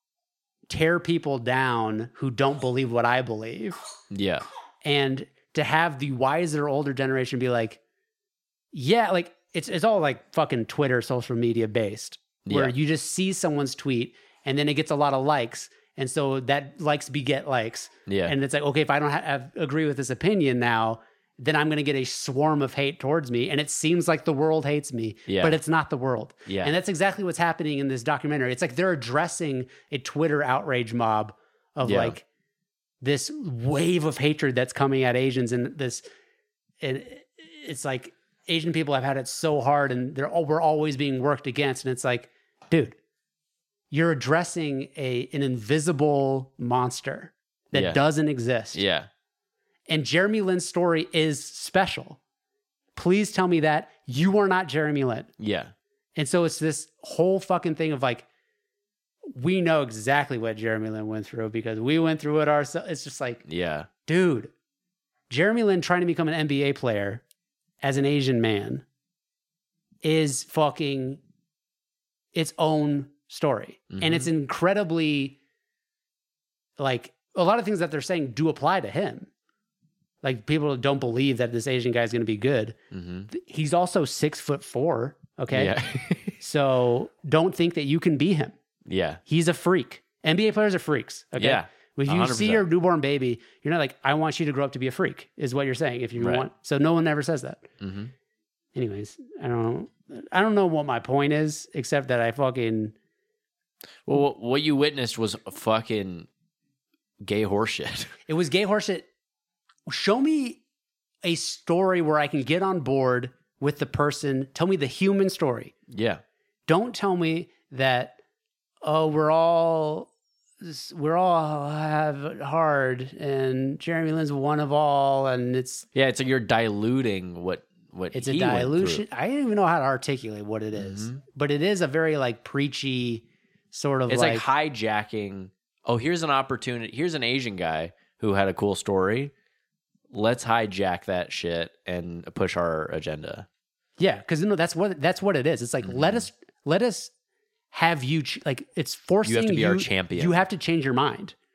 tear people down who don't believe what i believe Yeah. and to have the wiser older generation be like yeah like it's it's all like fucking twitter social media based where Yeah. you just see someone's tweet and then it gets a lot of likes and so that likes beget likes Yeah. and it's like okay if i don't ha- have, agree with this opinion now then i'm going to get a swarm of hate towards me and it seems like the world hates me Yeah. but it's not the world yeah. and that's exactly what's happening in this documentary. It's like they're addressing a Twitter outrage mob of Yeah. like this wave of hatred that's coming at Asians and this and it's like Asian people have had it so hard and they're all we're always being worked against. And it's like, dude, you're addressing a an invisible monster that Yeah. doesn't exist. yeah. And Jeremy Lin's story is special. Please tell me that you are not Jeremy Lin. Yeah. And so it's this whole fucking thing of like, we know exactly what Jeremy Lin went through because we went through it ourselves. It's just like, Yeah. dude, Jeremy Lin trying to become an NBA player as an Asian man is fucking its own story. And it's incredibly like a lot of things that they're saying do apply to him. Like people don't believe that this Asian guy is going to be good. Mm-hmm. He's also six foot four. Okay. Yeah. So don't think that you can be him. yeah. He's a freak. NBA players are freaks. Okay. Yeah. If you see 100%. your newborn baby, you're not like, I want you to grow up to be a freak, is what you're saying. If you Right. want, so no one ever says that. hmm Anyways, I don't, I don't know what my point is, except that I fucking Well, what- what you witnessed was fucking gay horseshit. It was gay horseshit. Show me a story where I can get on board with the person. Tell me the human story. yeah. Don't tell me that oh we're all we're all have it hard and Jeremy Lin's one of all and it's Yeah. It's like you're diluting what what it's a he went through. dilution. I don't even know how to articulate what it is. Mhm. but it is a very like preachy sort of It's like, like, hijacking. Oh, here's an opportunity. Here's an Asian guy who had a cool story. Let's hijack that shit and push our agenda. Yeah, because you know that's what that's what it is. It's like Mm-hmm. let us let us have you ch- like it's forcing You have to be our champion. You have to change your mind.